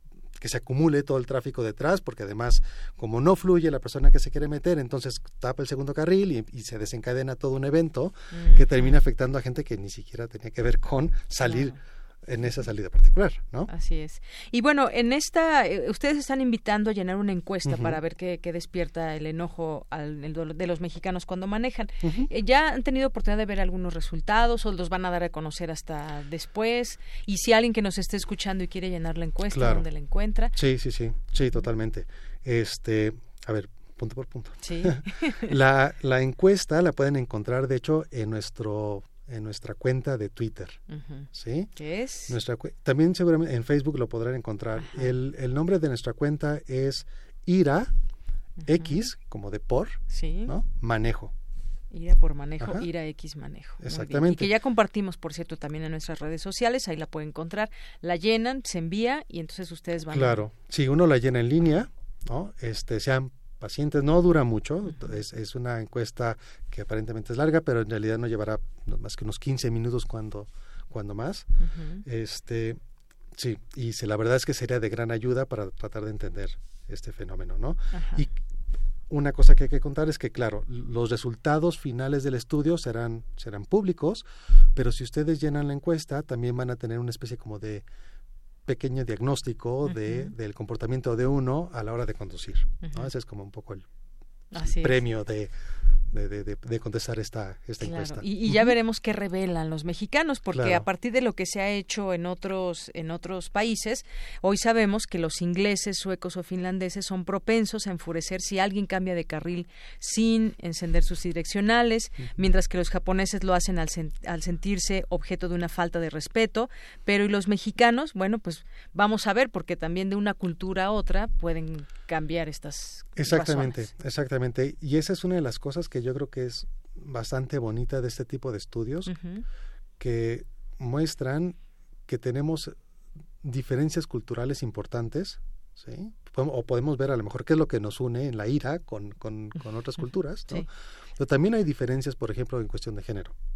que se acumule todo el tráfico detrás, porque además, como no fluye la persona que se quiere meter, entonces tapa el segundo carril y, se desencadena todo un evento que termina afectando a gente que ni siquiera tenía que ver con salir en esa salida particular, ¿no? Así es. Y bueno, en esta, eh, ustedes están invitando a llenar una encuesta para ver qué, despierta el enojo de los mexicanos cuando manejan. Eh, ¿Ya han tenido oportunidad de ver algunos resultados o los van a dar a conocer hasta después? Y si alguien que nos esté escuchando y quiere llenar la encuesta, ¿dónde la encuentra? Sí, sí, sí, sí, totalmente. Este, a ver, punto por punto. Sí. la, la encuesta la pueden encontrar, de hecho, en nuestro en nuestra cuenta de Twitter. ¿Sí? ¿Qué es? Nuestra, también seguramente en Facebook lo podrán encontrar. El, el, nombre de nuestra cuenta es IRA X, como de por, ¿Sí? ¿no? Manejo. IRA por manejo, IRA X manejo. Exactamente. Y que ya compartimos, por cierto, también en nuestras redes sociales, ahí la pueden encontrar. La llenan, se envía y entonces ustedes van. Claro, si uno la llena en línea, ¿no? Este, sean pacientes. No dura mucho, es, es, una encuesta que aparentemente es larga, pero en realidad no llevará más que unos 15 minutos cuando, cuando más. este, sí, y la verdad es que sería de gran ayuda para tratar de entender este fenómeno, ¿no? Y una cosa que hay que contar es que, claro, los resultados finales del estudio serán, serán públicos, pero si ustedes llenan la encuesta, también van a tener una especie como de pequeño diagnóstico de, del comportamiento de uno a la hora de conducir. Ese es como un poco el premio de de, contestar esta, esta encuesta. Y, ya veremos qué revelan los mexicanos, porque a partir de lo que se ha hecho en otros, en otros países, hoy sabemos que los ingleses, suecos o finlandeses son propensos a enfurecer si alguien cambia de carril sin encender sus direccionales, mientras que los japoneses lo hacen al, al sentirse objeto de una falta de respeto, pero y los mexicanos, bueno, pues vamos a ver, porque también de una cultura a otra pueden cambiar estas Exactamente, exactamente. Y esa es una de las cosas que yo creo que es bastante bonita de este tipo de estudios, que muestran que tenemos diferencias culturales importantes, ¿sí? O podemos ver a lo mejor qué es lo que nos une en la ira con, con, otras culturas, ¿no? Pero también hay diferencias, por ejemplo, en cuestión de género,